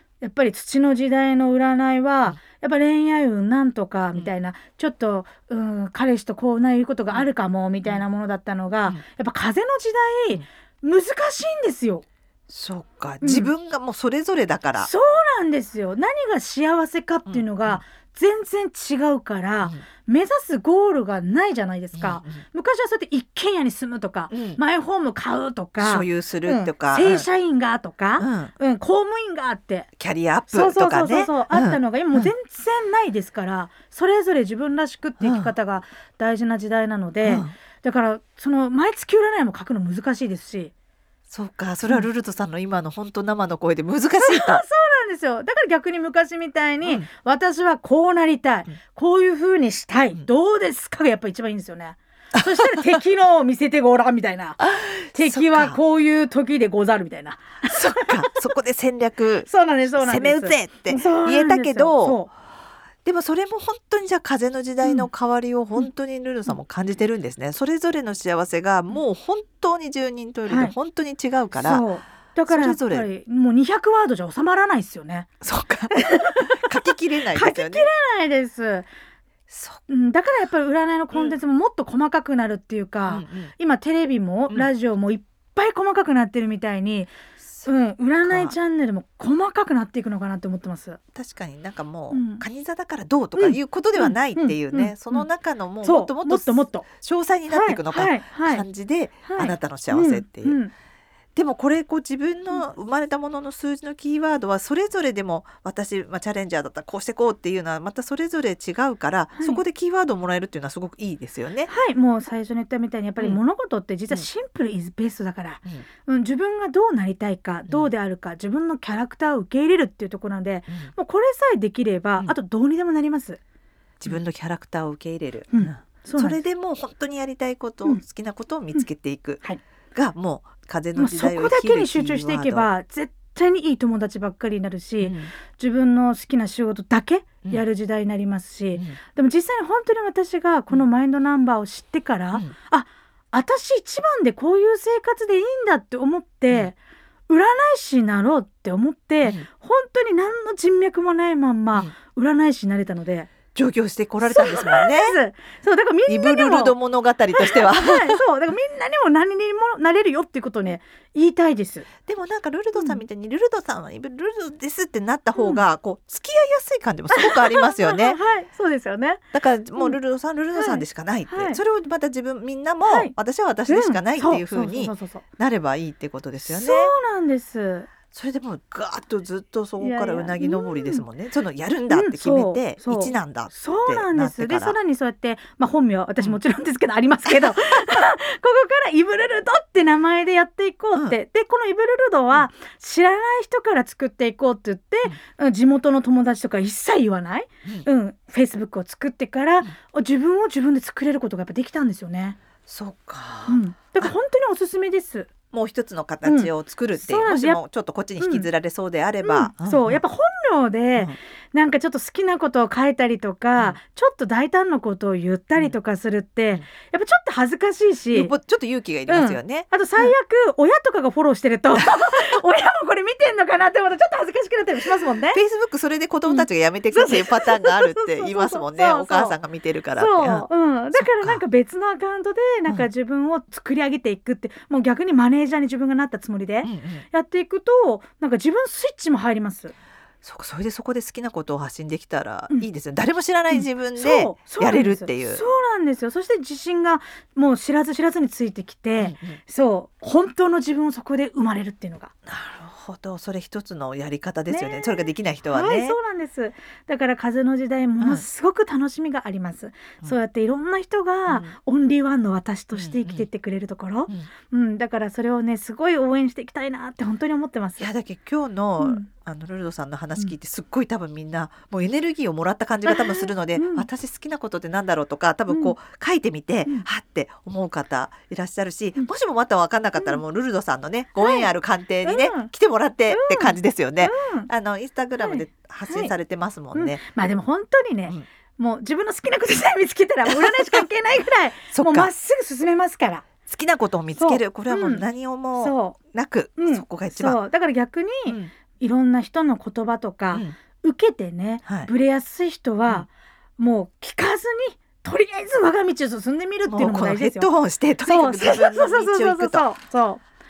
やっぱり土の時代の占いは、やっぱ恋愛運なんとかみたいな、ちょっと、うん、彼氏とこういうことがあるかもみたいなものだったのが、うんやっぱ風の時代、難しいんですよそっか、うん自分がもうそれぞれだから。そうなんですよ何が幸せかっていうのが全然違うから、目指すゴールがないじゃないですか、昔はそうやって一軒家に住むとか、うんうんマイホーム買うとか所有するとか、うん正社員がとか、うんうんうん、公務員がって。キャリアアッそうプそとうそかうそうね。そう、あったうんのが今もう全然ないですから、それぞれ自分らしくって生き方が大事な時代なので、うんだからその毎月占いも書くの難しいですしそうか、それはルルトさんの今の本当生の声で難しいと。そうなんですよだから逆に昔みたいに、うん私はこうなりたい、うんこういう風にしたい、んどうですかがやっぱ一番いいんですよね。そしたら敵のを見せてごらんみたい な敵はこういう時でござるみたいなそっか、そこで戦略そうなんですそうな攻んめです撃てってそう言えたけど。そうでもそれも本当にじゃあ風の時代の変わりを本当にルルさんも感じてるんですね、それぞれの幸せがもう本当に十人十色はでい本当に違うから、そうだからやっぱそれぞりもう200ワードじゃ収まらないですよね。そうか 書ききれないですよねないです、そっうん、だからやっぱり占いのコンテンツももっと細かくなるっていうか、か、うんうん今テレビもうんラジオもいっぱい細かくなってるみたいに、うそん、占いチャンネルも細かくなっていくのかなって思ってます。確かになんかもうんうカニ座だからどうとかいうことではないっていうね、うんうんうんその中のもうそうもっともっともっともっと詳細になっていくのか、はいはいはい感じで、はいあなたの幸せっていう、んんでもこれこう自分の生まれたものの数字のキーワードはそれぞれでも私、まあ、チャレンジャーだったらこうしてこうっていうのはまたそれぞれ違うから、いそこでキーワードをもらえるっていうのはすごくいいですよね。はいもう最初に言ったみたいにやっぱりうん物事って実はシンプルイズベストだから、うんうん、自分がどうなりたいかんどうであるか、自分のキャラクターを受け入れるっていうところなんでうんもうこれさえできれば、うんあとどうにでもなります。自分のキャラクターを受け入れる、うんそそうなんれですでもう本当にやりたいこと、うん好きなことを見つけていく、はいがもう風ものう時そ代をこ生だきるけに集中していけば絶対にいい友達ばっかりになるキし、ーワード、自分の好きな仕事だけうんやる時代になりますし、うんでも実際に本当に私がこのマインドナンバーを知ってから、うん私一番でこういう生活でいいんだって思って、占い師になろうって思って、うん本当に何の人脈もないまんま占い師になれたので、上京してこられたんですもん ねそうだからみイんなブにルもルド物語としてははい、そうだからみんなにも何にもなれるよっていうことをね言いたいです。でもなんかルルドさんみたいにルルドさんはイブルルドですってなった方がこう付き合いやすい感じもすごくありますよねはい、そうですよね。だからもううんルルドさん、ルルドさんでしかないって、はいそれをまた自分みんなも、はい私は私でしかないっていう風にそうそうそうそうなればいいってことですよね。そうなんです。それでもうガーッとずっとそこかいやらいやうなぎ登りですもんね。そのやるんだって決めてうんそうそう一なんだ。そうなんでっす。てなで、ってからさらにそうやって、まあ、本名は私もちろんですけど、ありますけど、ここからイブルルドって名前でやっていこうって。で、このイブルルドは知らない人から作っていこうって言って、うん地元の友達とか一切言わない、うん、Facebook を作ってから、自分を自分で作れることがやっぱできたんですよね。 そうか。うん。だから本当におすすめです。もう一つの形を作るっていう、うんそうなんもですしもちょっとこっちに引きずられそうであれば、うん、そうやっぱ本名でうんなんかちょっと好きなことを書いたりとか、うんちょっと大胆なことを言ったりとかするって、うんやっぱちょっと恥ずかしいし、よっぽどちょっと勇気がいりますよね。あと最悪、親とかがフォローしてると 親もこれ見てんのかなって思うとちょっと恥ずかしくなったりもしますもんね。フェイスブックそれで子供たちがやめてくっていうパターンがあるって言いますもんね。そうそうそうそうお母さんが見てるからって。そう、うん、だからなんそか別のアカウントでなんか自分を作り上げていくって、もう逆にマネージャーに自分がなったつもりでうんうんやっていくとなんか自分スイッチも入ります。そうかそれでそこで好きなことを発信できたらうんいいですよ、誰も知らない自分でそうそうやなんれでるっすていうそう。なんですよそして自信がもう知らず知らずについてきて、うんうんそう本当の自分をそこで生まれるっていうのがなるほどそれ一つのやり方ですよねねえそれができない人はね、いそうなんですだから風の時代ものすごく楽しみがありまうす、んそうやっていろんな人が、オンリーワンの私として生きていってくれるところ、うんうんうんだからそれをねすごい応援していきたいなって本当に思ってますいやだけど今日の,、うんあのルルドさんの話聞いてすっごい多分みんなもうエネルギーをもらった感じが多分するので、うん私好きなことってなんだろうとか多分こう書いてみて、うんはって思う方いらっしゃるし、うんもしもまた分かんなかったらうんもうルルドさんのねご縁ある鑑定にね、うん来てもらってって感じですよね。うんあのインスタグラムでは発信されてますもんね。うんまあでも本当にね、うんもう自分の好きなことさえ見つけたらもう占い師関係ないぐらい そもっうまかっすぐ進めますから好きなことを見つけそるうこれはもううん何をもそなく、う、うん、そこが一番。そうだから逆に、うんいろんな人の言葉とか、うん受けてね、はいブレやすい人は、もう聞かずにとりあえず我が道を進んでみるっていもううのもこの大事ヘッですドよ。ホンしてとにそかうくそう自そう分のそうそう道を行そうくそとうそう